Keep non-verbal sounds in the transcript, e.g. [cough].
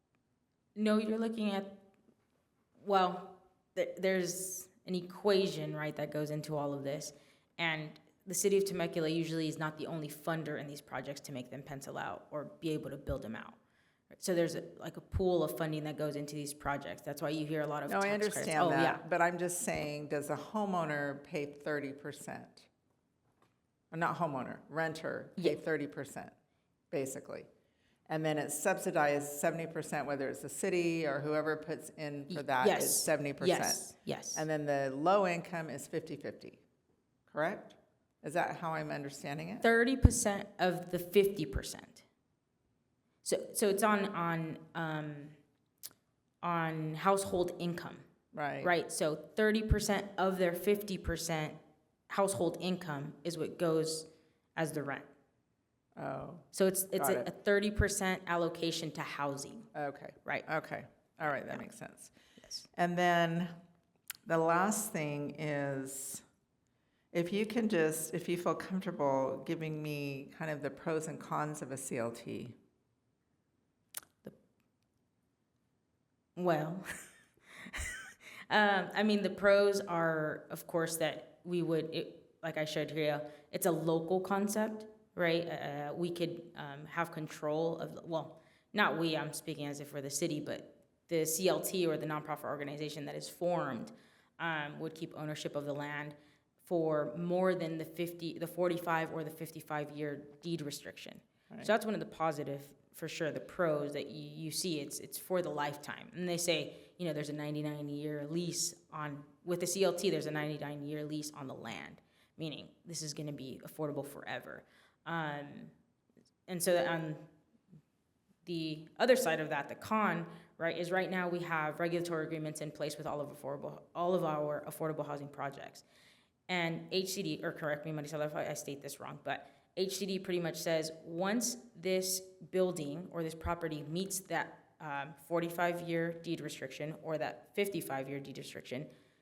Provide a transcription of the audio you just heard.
No, you're looking at, well, th- there's an equation, right, that goes into all of this. And the city of Temecula usually is not the only funder in these projects to make them pencil out or be able to build them out. So there's a- like a pool of funding that goes into these projects. That's why you hear a lot of No, tax I credits. understand Oh, yeah. that, but I'm just saying, does a homeowner pay thirty percent? Not homeowner, renter pay thirty percent, basically. And then it's subsidized seventy percent, whether it's the city or whoever puts in for that Yes. is seventy percent. Yes, yes. And then the low income is 50-50, correct? Is that how I'm understanding it? thirty percent of the fifty percent. So, so it's on, on, um, on household income. Right. Right, so thirty percent of their fifty percent household income is what goes as the rent. Oh, So it's, it's Got a it. thirty percent allocation to housing, okay, right? okay. All right, that makes sense. Yes. And then the last thing is, if you can just, if you feel comfortable giving me kind of the pros and cons of a CLT. Well, [laughs] um, I mean, the pros are, of course, that we would, it, like I showed here, it's a local concept, right? Uh, we could um, have control of, well, not we, I'm speaking as if we're the city, but the CLT or the nonprofit organization that is formed um, would keep ownership of the land for more than the 50, the 45 or the 55 year deed restriction. So that's one of the positive, for sure, the pros that you, you see. It's it's for the lifetime, and they say you know there's a 99 year lease on with the CLT. There's a 99 year lease on the land, meaning this is going to be affordable forever. Um, and so on the other side of that, the con, right, is right now we have regulatory agreements in place with all of affordable, all of our affordable housing projects. And HCD, or correct me, Marisela, if I I state this wrong, but HCD pretty much says, once this building or this property meets that forty-five year deed restriction or that fifty-five year deed restriction,